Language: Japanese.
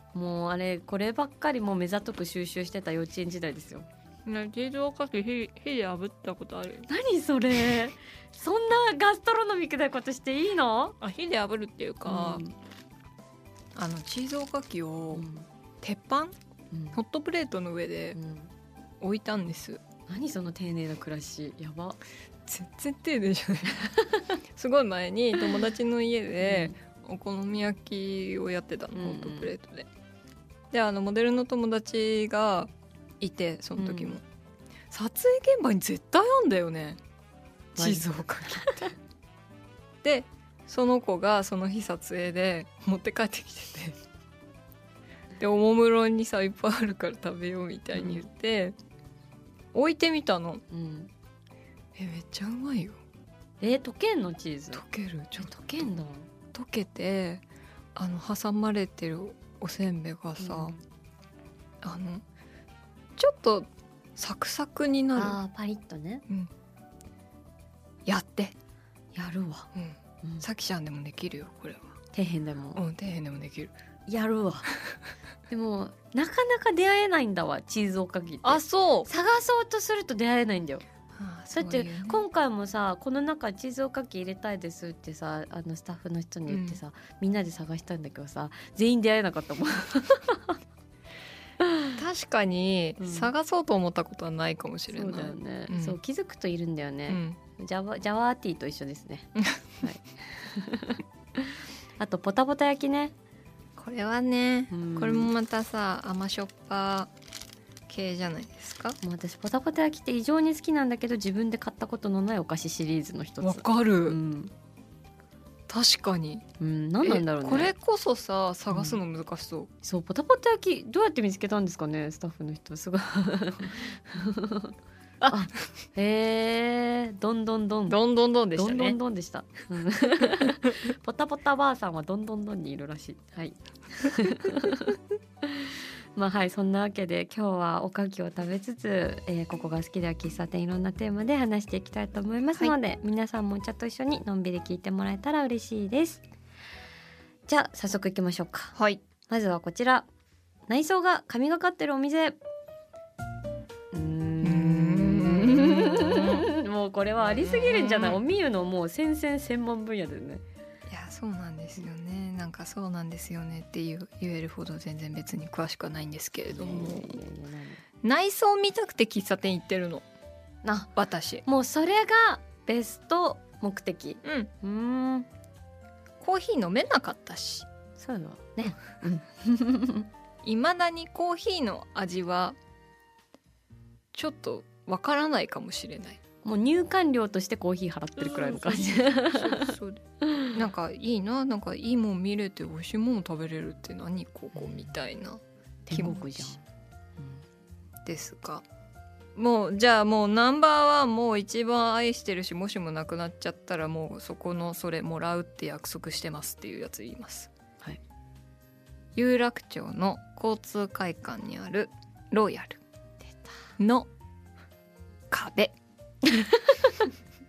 もうあれこればっかりもう目ざとく収集してた幼稚園時代ですよね、チーズおかき火火で炙ったことある何それそんなガストロノミックなことしていいのあ火で炙るっていうか、あのチーズおかきうをん鉄板うんホットプレートの上でうん置いたんです何その丁寧な暮らしやば全然丁寧じゃない すごい前に友達の家でお好み焼きをやってたの、うんうんホットプレートでであのモデルの友達がいてその時も、うん撮影現場に絶対あんだよねチーズをかけてでその子がその日撮影で持って帰ってきててでおもむろにさいっぱいあるから食べようみたいに言って、置いてみたのうんえめっちゃうまいよえ溶けんのチーズ溶けるちょっ溶けんのと溶けてあの挟まれてるおせんべいがさ、うんあのちょっとサクサクになあーパリッとねるやって、やるわ、うん、うん、さきちゃんでもできるよこれは底辺でも、うん底辺でもできるやる わでもなかなか出会えないんだわチーズおかきってそう探そうとすると出会えないんだよあだそうっていうね今回もさこの中にチーズおかき入れたいですってさあのスタッフの人に言ってさ、みんなで探したんだけどさ全員出会えなかった もん確かにうん探そうと思ったことはないかもしれそなういだよね、うんそう気づくといるんだよね、うん ジャワジャワーティーと一緒ですね。はい。 あとポタポタ焼きね、これはね、うんこれもまたさ甘しょっぱ系じゃないですかもう私ポタポタ焼きって異常に好きなんだけど自分で買ったことのないお菓子シリーズの一つかるうん、確かにうん、何なんだろうねえこれこそさ探すの難しそう、そうポタポタ焼きどうやって見つけたんですかねスタッフの人すごい あへえどんどんどんどんどんどんでしどたんどねんどんでした。うんポタポタばあさんはどんどんどんにいるらしい。はい。 まあはいそんなわけで今日はおかきを食べつつ、えーここが好きでは喫茶店いろんなテーマで話していきたいと思いますので、皆さんもお茶と一緒にのんびり聞いてもらえたら嬉しいです。じゃあ早速行きましょうか。はいまずはこちら内装が神がかってるお店うーんもうこれはありすぎるんじゃなういーおんみゆのもう先々専門分野だよねいやそうなんですよねなんかそうなんですよねっていう言えるほど全然別に詳しくはないんですけれども内装見たくて喫茶店行ってるのあ私もうそれがベスト目的うんうーんコーヒー飲めなかったしそうだねいまだにコーヒーの味はちょっとわからないかもしれないもう入館料としてコーヒー払ってるくらいの感 じそうそうそうなんかいいななんかいいもん見れて美味しいもん食べれるって何ここみたいな天国じゃんですがもうじゃあもうナンバーワンもう一番愛してるしもしもなくなっちゃったらもうそこのそれもらうって約束してますっていうやつ言います、はい、有楽町の交通会館にあるロイヤル出たの壁